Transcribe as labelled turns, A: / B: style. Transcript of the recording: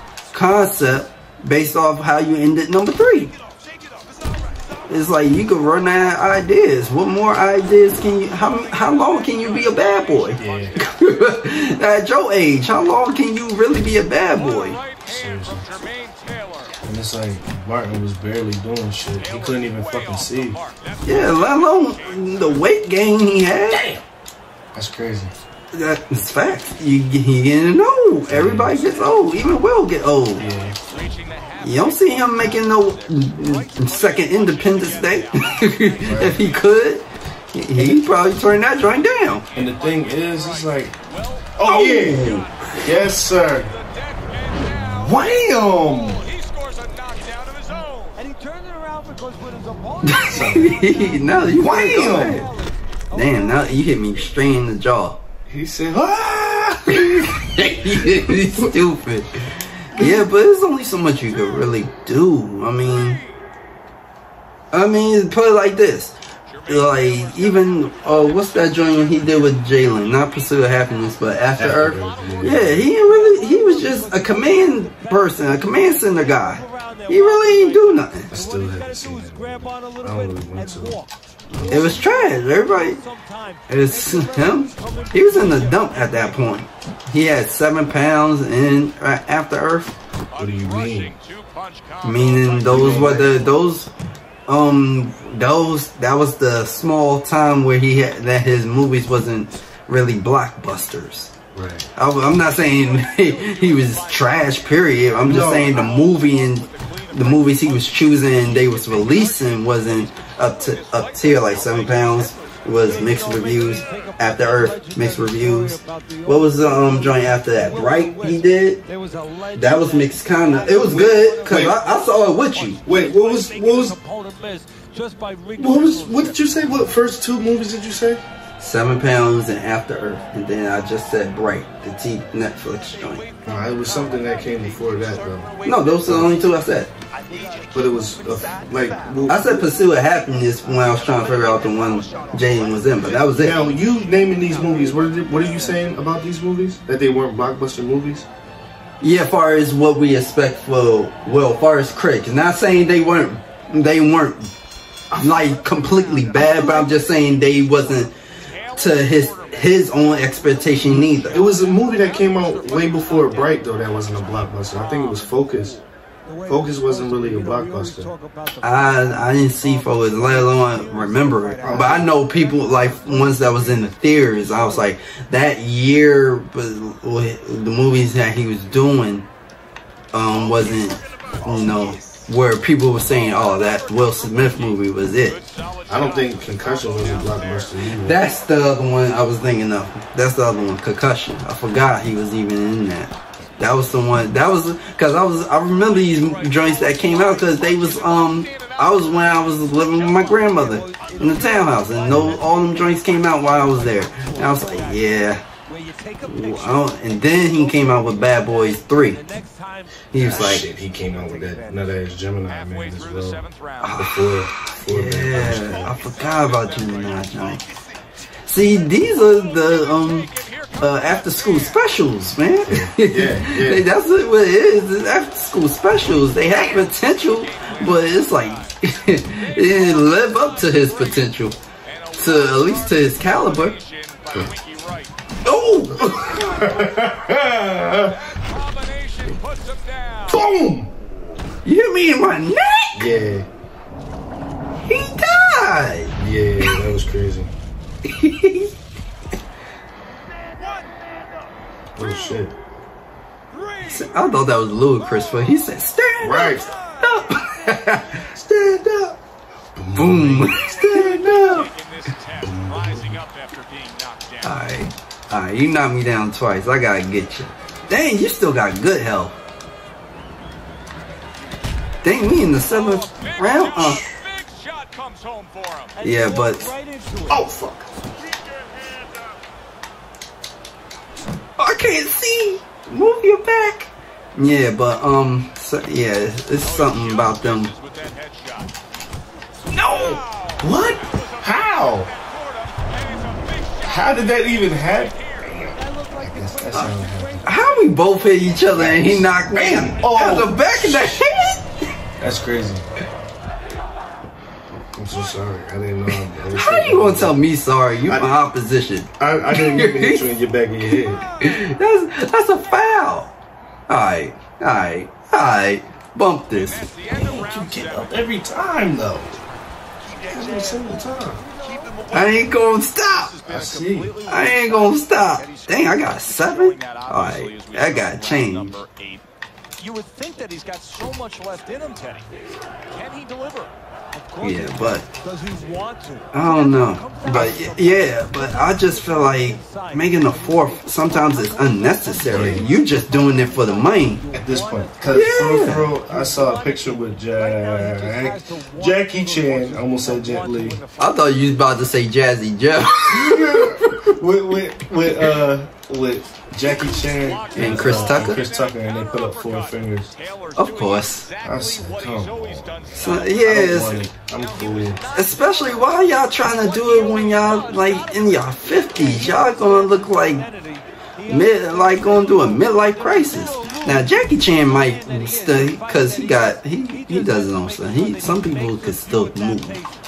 A: concept based off how you ended number three. It's like you can run out of ideas. What more ideas can you? How how long can you be a bad boy?
B: Yeah.
A: At your age, how long can you really be a bad boy?
C: Right hand from Jermaine Taylor.
B: And it's like Martin was barely doing shit. He couldn't even fucking see.
A: Yeah, let alone the weight gain he had.
B: That's crazy.
A: That's fact. You he getting old. Everybody gets old. Even Will get old.
B: Yeah.
C: reaching the half.
A: You don't see him making no second Independence Day. if he could, he- probably turn that joint down.
B: And the thing is, it's like, oh, oh. yeah, yes sir. Wham!
C: he scores a knockdown of his own.
D: And he turned it around because with his opponent.
A: now you
B: Wham!
A: Damn, now you hit me straight in the jaw.
B: He said, ah!
A: He's stupid. Yeah, but there's only so much you can really do. I mean, I mean, put it like this: like even uh, what's that joint he did with Jalen? Not Pursuit of Happiness, but After,
B: After
A: Earth.
B: Earth,
A: Yeah. he really. He was just a command person, a command center guy. He really ain't do nothing.
B: I still haven't seen it.
D: Grab on a little
B: I don't really want to.
A: It was trash. Everybody. It's him. He was in the dump at that point. He had seven pounds in uh, After Earth.
B: What do you mean?
A: Meaning those were the those um those that was the small time where he had that his movies wasn't really blockbusters.
B: Right.
A: I, am not saying he, he was trash. Period. I'm just
B: No.
A: saying the movie and the movies he was choosing they was releasing wasn't up to up tier like Seven Pounds it was mixed reviews. After Earth mixed reviews. What was the um joint after that? Bright he did.
D: there was a legend
A: That was mixed kind of. It was good because I, I saw it with you.
B: Wait, what was what was
D: opponent missed just by
B: what was what did you say? What first two movies did you say?
A: Seven pounds and After Earth, and then I just said Bright, the T Netflix joint.
B: No, it was something that came before that though.
A: No, those are the only two I said.
B: But it was uh, like well,
A: I said Pursuit of Happiness when I was trying to figure out the one Jaden was in, but that was it.
B: now you naming these movies. What are they, what are you saying about these movies? That they weren't blockbuster movies?
A: Yeah, far as what we expect for well, far as critics, not saying they weren't they weren't like completely bad, but I'm just saying they wasn't to his his own expectation neither.
B: It was a movie that came out way before Bright though. That wasn't a blockbuster. I think it was Focus. Focus wasn't really a blockbuster.
A: I I didn't see Focus, let alone remember it. But I know people like ones that was in the theaters. I was like that year, the movies that he was doing um wasn't you know where people were saying, oh that Will Smith movie was it.
B: I don't think Concussion was a blockbuster either.
A: That's the other one I was thinking of. That's the other one, Concussion. I forgot he was even in that. That was the one. That was because I was. I remember these joints that came out because they was. Um, I was when I was living with my grandmother in the townhouse, and no, all them joints came out while I was there. And I was like, yeah.
D: Where you take a
A: I
D: picture
A: don't, and then he came out with Bad Boys Three.
D: the
A: He was like,
B: Shit, he came out with that nut ass Gemini man as well. Before, before
A: yeah, I forgot about Gemini. See, these are the um uh, after school specials, man.
B: Yeah, yeah.
A: That's what it is. It's after school specials. They have potential, but it's like it didn't live up to his potential, to at least to his caliber.
C: By Winky Wright.
A: Oh,
C: Combination puts him down.
B: Boom!
A: you hit me in my neck.
B: Yeah,
A: He died.
B: yeah, that was crazy. Oh shit.
A: I thought that was ludicrous, but he said, "Stand
B: Right.
A: up, stand up, boom, stand up."
C: In this test, up after being knocked down.
A: Alright, alright, you knocked me down twice. I gotta get you. Dang, you still got good health. Dang, we in the seventh
C: Big
A: round? Uh.
C: Big shot comes home for him.
A: Yeah, but-
D: walk right.
B: Oh fuck.
A: I can't see. Move your back. Yeah, but um, so, yeah, it's something about them.
C: With that headshot.
A: No.
B: What? How? How did that even happen? That's, that's not what happened.
A: How we both hit each other and he knocked me
B: Bam.
A: oh. At the back of the head?
B: That's crazy. I'm so sorry. I didn't know. I was
A: How you gonna tell me sorry? You
B: I-
A: my opposition.
B: I, I didn't even hit you in your back of your head.
A: That's that's a foul. Alright, alright, alright. Bump this.
C: That's the end of
B: Get up every time though. Every single time.
A: I ain't gonna stop.
B: I see.
A: I ain't gonna stop. Dang, I got seven? Alright, I got change.
C: Number eight.
D: You would think that he's got so much left in him, Teddy. Can he deliver? Of course
A: Yeah, but
D: does he want to?
A: I don't know. But yeah, but I just feel like making a fourth sometimes is unnecessary. You just doing it for the money.
B: At this point, because
A: Yeah.
B: for for real, I saw a picture with Jack, Jackie Chan. I almost said Jet Li.
A: I thought you was about to say Jazzy Jeff.
B: with with with uh with Jackie Chan
A: And Chris
B: uh,
A: Tucker?
B: Chris Tucker, and they put up four fingers.
A: Of course.
B: I said, come on.
A: So,
B: I don't
A: yes.
B: I'm cool.
A: especially why y'all trying to do it when y'all like in y'all fifties? Y'all gonna look like mid, like going through a midlife crisis. Now Jackie Chan might stay because he got he he does it on son. He some people could still move.